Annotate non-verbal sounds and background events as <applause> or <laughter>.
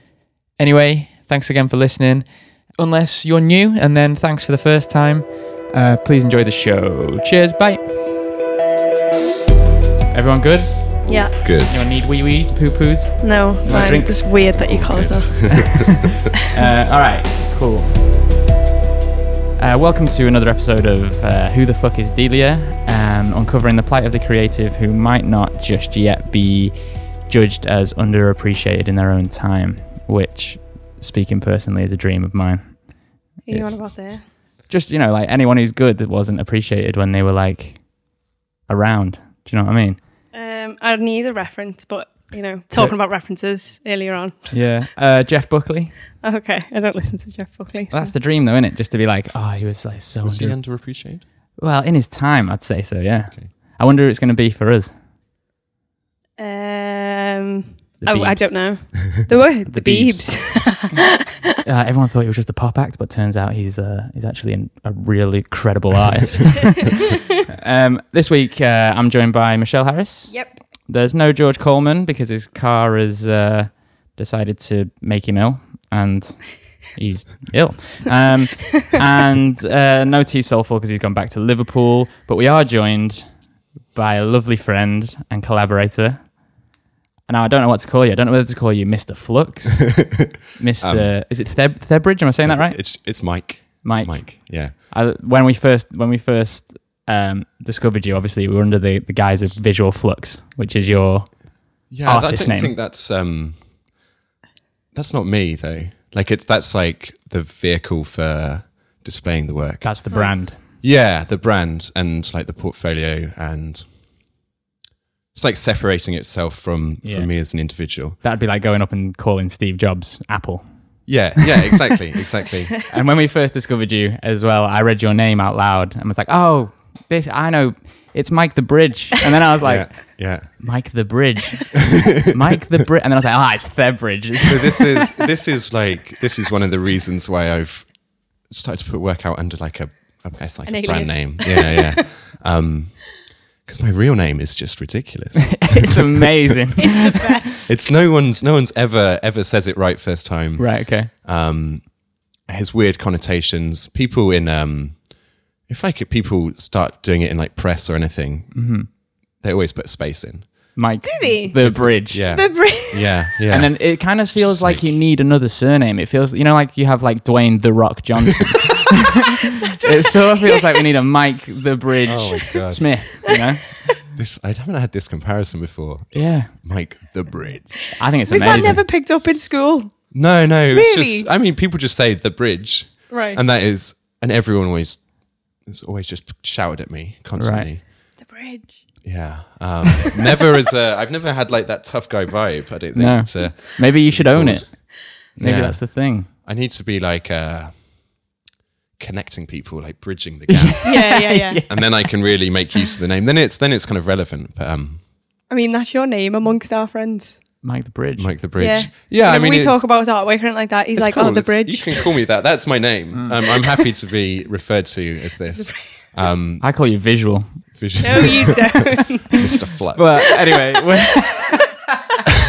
Anyway, thanks again for listening. Unless you're new, and then thanks for the first time. Uh, please enjoy the show. Cheers, bye. Everyone good? Yeah, Good. You all need wee wees, poo poos? no, fine. drink? It's weird that you call us <laughs> that. Uh, all right, cool. Uh, welcome to another episode of uh, Who the Fuck is Delia? Um, uncovering the plight of the creative who might not just yet be judged as underappreciated in their own time, which, speaking personally, is a dream of mine. Who you Yeah. on about there? Just, you know, like anyone who's good that wasn't appreciated when they were like around. Do you know what I mean? Um, I need a reference, but you know, talking about references earlier on. <laughs> Yeah. Uh, Jeff Buckley. Okay, I don't listen to Jeff Buckley. so- That's the dream, though, isn't it? Just to be like, oh, he was like so Was he underappreciated. underappreciated? Well, in his time, I'd say so. Yeah. Okay. I wonder who it's going to be for us. um, The oh, I Biebs. don't <laughs> know. The what? The the Biebs. Beebs. <laughs> Uh, everyone thought he was just a pop act, but turns out he's uh, he's actually an, a really credible <laughs> artist. <laughs> um, this week, uh, I'm joined by Michelle Harris. <laughs> yep. There's no George Coleman because his car has uh, decided to make him ill, and he's ill. Um, and uh, no T Soulful because he's gone back to Liverpool. But we are joined by a lovely friend and collaborator. And now I don't know what to call you. I don't know whether to call you Mr. Flux, Mr. is it Theb- Thebridge? Am I saying that right? It's it's Mike. Mike. Mike. Yeah. I, when we first when we first um, discovered you, obviously we were under the, the guise of Visual Flux, which is your Yeah. that- I Artist don't name. think that's um that's not me though. Like it's that's like the vehicle for displaying the work. that's the brand. Yeah, the brand and like the portfolio and it's like separating itself from Yeah. from me as an individual. That'd be like going up and calling Steve Jobs Apple. Yeah, yeah, exactly, exactly. and when we first discovered you as well, I read your name out loud and was like, "Oh, this I know. It's Mike the Bridge." And then I was <laughs> like, yeah, yeah. "Mike the <laughs> Bridge, Mike the Bridge," and then I was like, "Ah, it's Thebridge." It's- So this is this is like this is one of the reasons why I've started to put work out under like a I guess like An a brand name. alias. Yeah, yeah. <laughs> Um 'cause because my real name is <laughs> just ridiculous. it's amazing. It's the best. it's no one's no one's ever ever says it <laughs> right first time. right? Okay. Um it has weird connotations. People in um if like people start doing it in like press or anything, Mm-hmm. they always put space in. Mike they? the Bridge. Yeah. <laughs> the Bri- yeah, yeah. And then it kind of feels like, you need another surname. It feels, you know, like you have like Dwayne the Rock <laughs> Johnson. it sort of feels like we need a Mike the Bridge Oh my God. Smith, you know? this I haven't had this comparison before. Yeah. Mike the Bridge. I think it's Was that amazing. never picked up in school? No, no, it's Really? just I mean people just say the bridge Right. and that is and everyone always is always just shouted at me constantly. the bridge. Yeah. Um, <laughs> never as a I've never had like that tough guy vibe, I don't think. No. to- Maybe you to should be own called. it. Maybe Yeah. that's the thing. I need to be like uh connecting people, like bridging <laughs> the gap. Yeah, <laughs> yeah, yeah. and then I can really make use of the name. Then it's then it's kind of relevant. But um I mean, that's your name amongst our friends. Mike the Bridge. Mike the Bridge. Yeah. Yeah, I Whenever mean we it's- talk about artwork and like that, he's It's like, cool. "Oh, the It's- bridge." You can call me that. That's my name. Mm. Um, I'm happy to be referred to <laughs> as this. Um, I call you visual. visual- <laughs> No, <laughs> you don't. <laughs> Mr. Flux. <laughs> But anyway. we're-